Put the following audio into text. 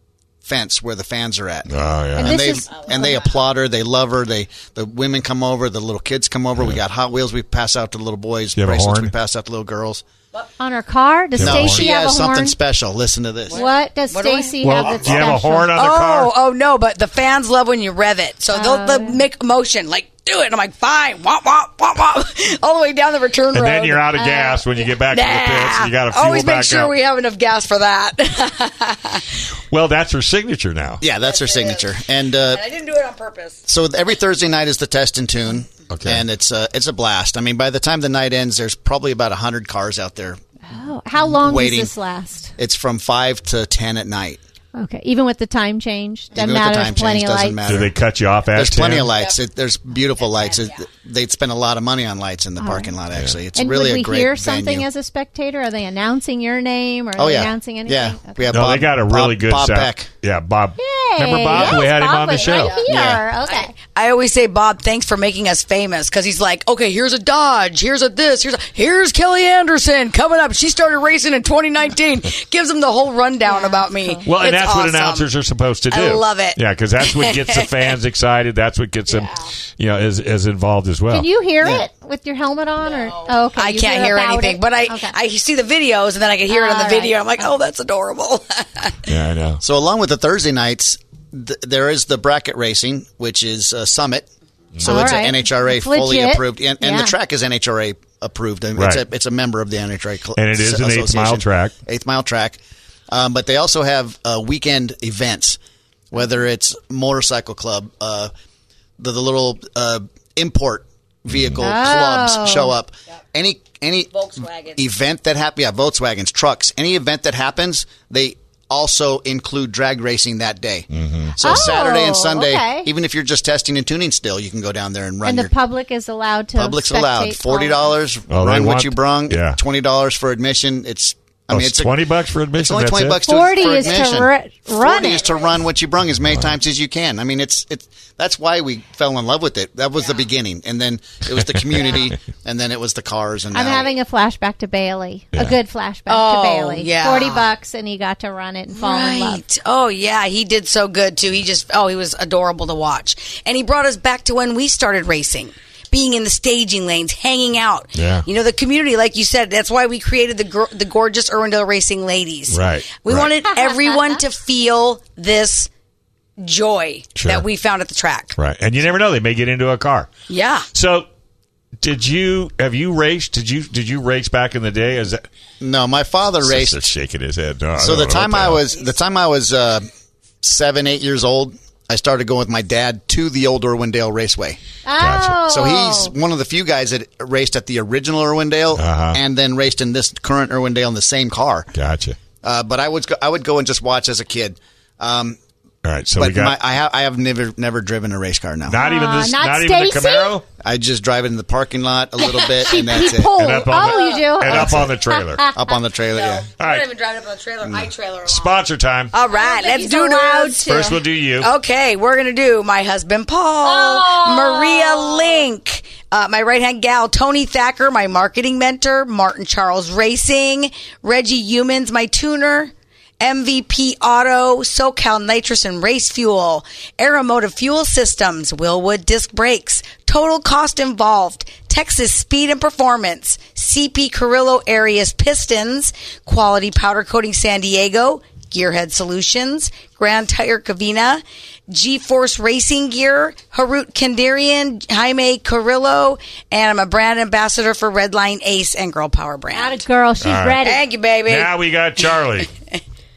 fence where the fans are at. Oh yeah. And, And this they is- and they applaud her, they love her, they the women come over, the little kids come over. We got Hot Wheels we pass out to little boys, You have a bracelets horn? we pass out to little girls. On her car, does No, Stacy she have a has something horn? special. Listen to this. What does Stacy Well, have? That's do you have a special? horn on the oh, oh no, but the fans love when you rev it. So they'll, Uh. they'll Oh. make a motion like do it. And I'm like, fine, womp womp womp womp, all the way down the return And road. then you're out of gas when you get back to the pits. You got to fuel Always back make sure up. we have enough gas for that. well, that's her signature now. Yeah, that's her signature. And uh, I didn't do it on purpose. So every Thursday night is the test and tune. Okay. And it's a it's a blast. I mean, by the time the night ends, there's probably about hundred cars out there. Oh, how long Waiting. does this last? It's from five to ten at night. Okay, even with the time change, doesn't Even with the matter. time there's plenty change, of doesn't lights. matter. Do they cut you off at There's plenty 10? of lights. It, there's beautiful lights. It, they'd spend a lot of money on lights in the parking lot. Actually, it's Oh. and really would a we great hear something venue. as a spectator? Are they announcing your name? Or are Oh, they yeah. announcing anything? Yeah. Okay. We have no, Bob- they got a really Bob- good Bob sound. Beck. Yeah, Bob. Yay. Remember Bob? we Yes, had him Bob on the was show. right here. I always say, Bob, thanks for making us famous because he's like, okay, here's a Dodge, here's a this, here's a, here's Kelly Anderson coming up. She started racing in 2019. Gives him the whole rundown about me. Well, and It's that's what awesome. announcers are supposed to do. I love it. Yeah, because that's what gets the fans excited. That's what gets them, you know, as, as involved as well. Can you hear it with your helmet on? Or oh, okay, Oh. I you can't hear about anything, it. but I I see the videos and then I can hear it on the All right. video. I'm like, oh, that's adorable. Yeah, I know. So along with the Thursday nights, th- there is the bracket racing, which is uh, Summit. So All it's a right. NHRA It's fully legit. approved, and, and Yeah. the track is NHRA approved. I mean, Right. it's, a, it's a member of the NHRA, cl- And it is s- an eighth association. mile track. Eighth mile track, um, but they also have uh, weekend events, whether it's motorcycle club, uh, the, the little uh, import vehicle Oh. clubs show up. Any any Volkswagen. event that happens, yeah, Volkswagens, trucks, any event that happens, they also include drag racing that day. So Oh, Saturday and Sunday, okay. even if you're just testing and tuning still, you can go down there and run and your the public is allowed to. public's allowed. spectate all Forty of dollars, Well, Oh, they run want- what you brung. yeah. Twenty dollars for admission. It's I Oh, mean, it's it's a- 20 bucks for admission, It's only that's twenty it? bucks. 40 for is to admission. ru- run Forty it. is to run what you brung as many times as you can. I mean, it's it's that's why we fell in love with it. That was the beginning, and then it was the community, and then it was the cars. And I'm now- having a flashback to Bailey. Yeah. A good flashback Oh, to Bailey. yeah. Forty bucks, and he got to run it and fall in love. Right. Oh yeah, he did so good too. He just oh he was adorable to watch, and he brought us back to when we started racing, being in the staging lanes, hanging out. Yeah. You know the community, like you said, that's why we created the gor the gorgeous Irwindale Racing Ladies. Right. We right. wanted everyone to feel this joy Sure. that we found at the track. Right. And you never know; they may get into a car. Yeah. So, did you have you raced? Did you did you race back in the day? Is that no? My father raced- shaking his head. No, I so don't the know time what I hell. was the time I was uh, seven, eight years old, I started going with my dad to the old Irwindale Raceway. Oh, So he's one of the few guys that raced at the original Irwindale Uh-huh. and then raced in this current Irwindale in the same car. Gotcha. Uh, but I would go, I would go and just watch as a kid. Um, All right, so but we got- my, I have I have never never driven a race car now. Not even Ah, Aw, this- not not even the Stacy? Camaro? I just drive it in the parking lot a little bit, and that's he it. pulled. And up on Oh, the- you do? and up That's on it. the trailer. up on the trailer. Yeah. All right. even driving up on a trailer. I trailer. Sponsor time. All right, let's He's do allowed those. to. First we'll do you. Okay, we're gonna do my husband Paul, Maria Link, uh, my right hand gal Tony Thacker, my marketing mentor Martin Charles Racing, Reggie Humans, my tuner. MVP Auto, SoCal Nitrous and Race Fuel, Aeromotive Fuel Systems, Willwood Disc Brakes, Total Cost Involved, Texas Speed and Performance, CP Carrillo Areas Pistons, Quality Powder Coating San Diego, Gearhead Solutions, Grand Tire Covina, G Force Racing Gear, Harut Kandarian, Jaime Carrillo, and I'm a brand ambassador for Redline Ace and Girl Power Brand. Not a girl, she's All right. ready. Thank you, baby. Now we got Charlie.